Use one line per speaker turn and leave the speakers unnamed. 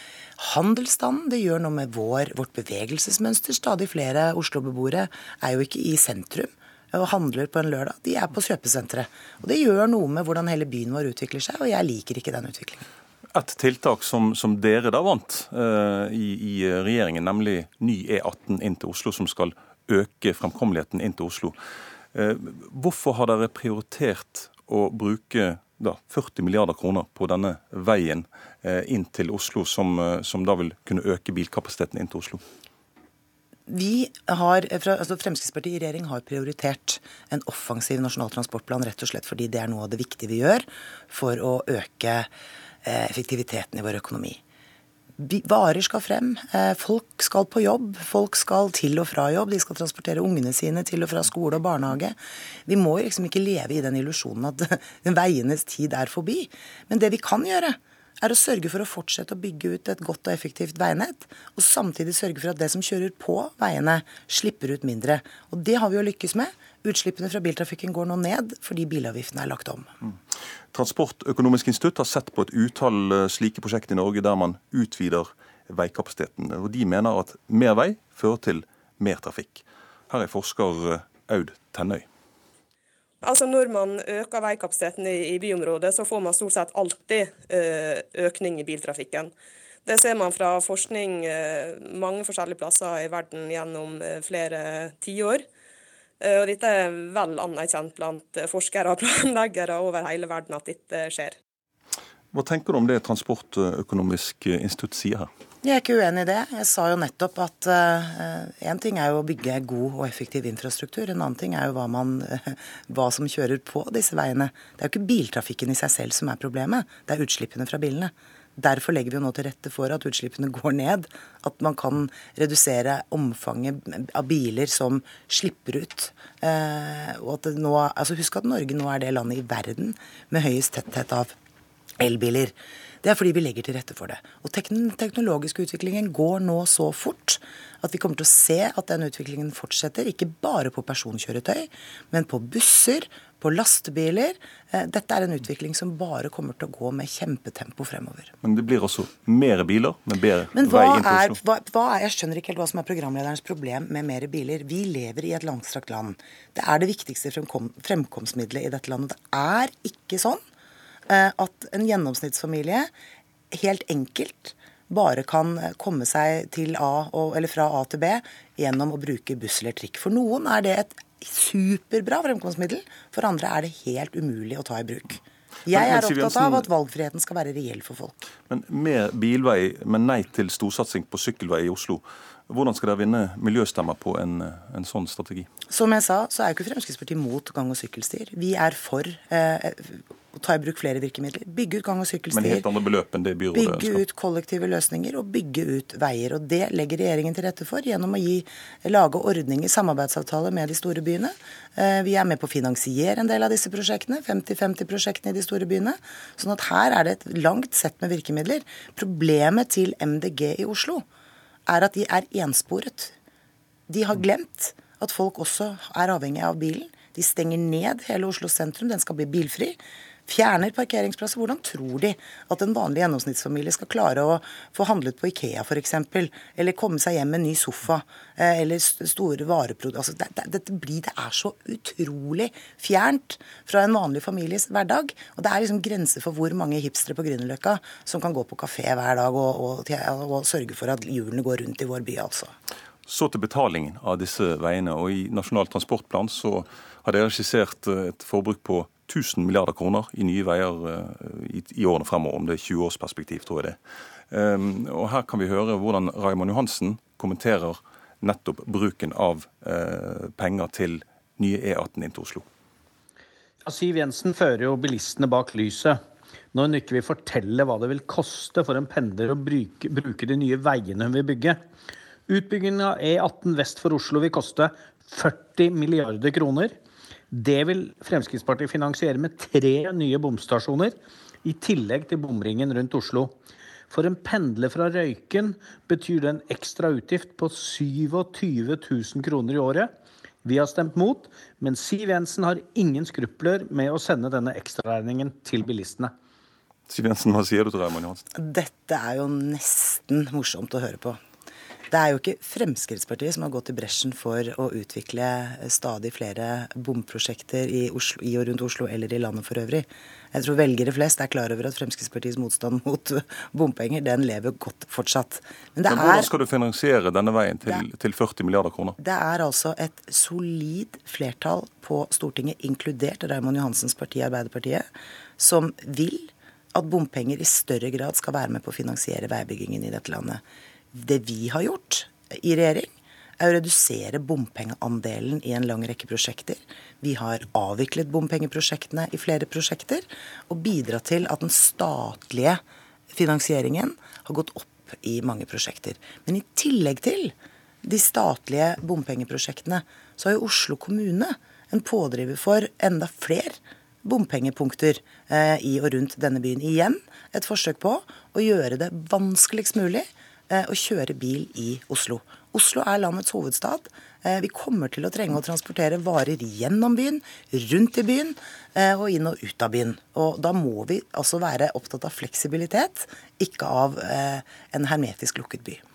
handelsstanden. Det gjør noe med vår, vårt bevegelsesmønster. Stadig flere Oslo-beboere er jo ikke i sentrum og handler på en lørdag. De er på kjøpesenteret. Og det gjør noe med hvordan hele byen vår utvikler seg, og jeg liker ikke den utviklingen.
Et tiltak som, som dere da vant uh, i, i, regjeringen, nemlig ny E18 inn til Oslo, som skal øke fremkommeligheten inn til Oslo. Uh, hvorfor har dere prioritert å bruke da, 40 milliarder kroner på denne veien eh, inn til Oslo, som, eh, som, da vil kunne øke bilkapasiteten inn til Oslo?
Vi har, altså Fremskrittspartiet i regjering har prioritert en offensiv nasjonal transportplan rett og slett fordi det er noe av det viktige vi gjør for å øke eh, effektiviteten i vår økonomi varer skal frem. Eh, folk skal på jobb. Folk skal til og fra jobb. De skal transportere ungene sine til og fra skole og barnehage. Vi må liksom ikke leve i den illusjonen at veienes tid er forbi. Men det vi kan gjøre, er å sørge for å fortsette å bygge ut et godt og effektivt veinett, og samtidig sørge for at det som kjører på veiene, slipper ut mindre. Og det har vi jo lykkes med. Utslippene fra biltrafikken går nå ned fordi bilavgiftene er lagt om. Mm.
Transportøkonomisk institutt har sett på et utall eh, slike prosjekter i Norge der man utvider veikapasiteten. Og De mener at mer vei fører til mer trafikk. Her er forsker eh, Aud Tennøy.
Altså Når man øker veikapasiteten i, i byområdet, så får man stort sett alltid eh, økning i biltrafikken. Det ser man fra forskning mange forskjellige plasser i verden gjennom flere tiår. Eh, og dette er vel anerkjent blant forskere og planleggere over hele verden at dette skjer.
Hva tenker du om det Transportøkonomisk institutt sier her?
Jeg er ikke uenig i det. Jeg sa jo nettopp at én uh, ting er jo å bygge god og effektiv infrastruktur. En annen ting er jo hva, man, uh, hva som kjører på disse veiene. Det er jo ikke biltrafikken i seg selv som er problemet, det er utslippene fra bilene. Derfor legger vi jo nå til rette for at utslippene går ned. At man kan redusere omfanget av biler som slipper ut. Eh, nå, altså Husk at Norge nå er det landet i verden med høyest tetthet av elbiler. Det er fordi vi legger til rette for det. Og den teknologiske utviklingen går nå så fort at vi kommer til å se at den utviklingen fortsetter. Ikke bare på personkjøretøy, men på busser, på lastebiler. Eh, dette er en utvikling som bare kommer til å gå med kjempetempo fremover.
Men det blir også mer biler med bedre vei inn til
Oslo? Hva, hva er, jeg skjønner ikke helt hva som er programlederens problem med mer biler. Vi lever i et langstrakt land. Det er det viktigste fremkom, fremkomstmiddelet i dette landet. Det er ikke sånn Eh, at en gjennomsnittsfamilie helt enkelt bare kan komme seg til A, eller fra A til B gjennom å bruke buss eller trikk. For noen er det et superbra fremkomstmiddel, for andre er det helt umulig å ta i bruk. Jeg er opptatt av at valgfriheten skal være reell for folk.
Men Med bilvei, men nei til storsatsing på sykkelvei i Oslo. Hvordan skal dere vinne miljøstemmer på en, en, sånn strategi?
Som jeg sa, så er jo ikke Fremskrittspartiet mot gang- og sykkelstier. Vi er for eh, å ta i bruk flere virkemidler. Bygge ut gang- og sykkelstier.
Men helt andre beløp enn det byrådet
ønsker? Bygge ut kollektive løsninger og bygge ut veier. Og det legger regjeringen til rette for gjennom å gi, lage ordninger, samarbeidsavtaler med de store byene. Eh, vi er med på å finansiere en del av disse prosjektene, 50-50-prosjektene i de store byene. Sånn at her er det et langt sett med virkemidler. Problemet til MDG i Oslo er at de er ensporet. De har glemt at folk også er avhengig av bilen. De stenger ned hele Oslo sentrum, den skal bli bilfri. Fjerner parkeringsplasser. Hvordan tror de at en vanlig gjennomsnittsfamilie skal klare å få handlet på Ikea f.eks., eller komme seg hjem med en ny sofa, eh, eller store vareprodukter altså, det, det, det, er så utrolig fjernt fra en vanlig families hverdag. Og det er liksom grenser for hvor mange hipstere på Grünerløkka som kan gå på kafé hver dag og, og, og sørge for at hjulene går rundt i vår by, altså.
Så til betalingen av disse veiene. og I Nasjonal transportplan så har dere skissert et forbruk på 1000 milliarder kroner i nye veier eh, i, årene fremover, om det er 20-årsperspektiv, tror jeg det. Um, og Her kan vi høre hvordan Raymond Johansen kommenterer nettopp bruken av uh, penger til nye E18 inn til Oslo.
Siv Jensen fører jo bilistene bak lyset når hun ikke vil fortelle hva det vil koste for en pendler å bruke, bruke de nye veiene hun vil bygge. Utbyggingen av E18 vest for Oslo vil koste 40 milliarder kroner. Det vil Fremskrittspartiet finansiere med tre nye bomstasjoner, i tillegg til bomringen rundt Oslo. For en pendler fra Røyken betyr det en ekstra utgift på 27 000 kroner i året. Vi har stemt mot, men Siv Jensen har ingen skrupler med å sende denne ekstraregningen til bilistene.
Siv Jensen, hva sier du til Raymond Johansen?
Dette er jo nesten morsomt å høre på. Det er jo ikke Fremskrittspartiet som har gått i bresjen for å utvikle stadig flere bomprosjekter i, Oslo, i og rundt Oslo eller i landet for øvrig. Jeg tror velgere flest er klar over at Fremskrittspartiets motstand mot bompenger, den lever godt fortsatt.
Men, Men hvordan skal du finansiere denne veien til, det, til 40 milliarder kroner?
Det er altså et solid flertall på Stortinget, inkludert Raymond Johansens parti Arbeiderpartiet, som vil at bompenger i større grad skal være med på å finansiere veibyggingen i dette landet. Det vi har gjort i regjering, er å redusere bompengeandelen i en lang rekke prosjekter. Vi har avviklet bompengeprosjektene i flere prosjekter og bidratt til at den statlige finansieringen har gått opp i mange prosjekter. Men i tillegg til de statlige bompengeprosjektene, så har jo Oslo kommune en pådriver for enda flere bompengepunkter eh, i og rundt denne byen. Igjen et forsøk på å gjøre det vanskeligst mulig å kjøre bil i Oslo. Oslo er landets hovedstad. Eh, vi kommer til å trenge å transportere varer gjennom byen, rundt i byen eh, og inn og ut av byen. Og da må vi altså være opptatt av fleksibilitet, ikke av en hermetisk lukket by.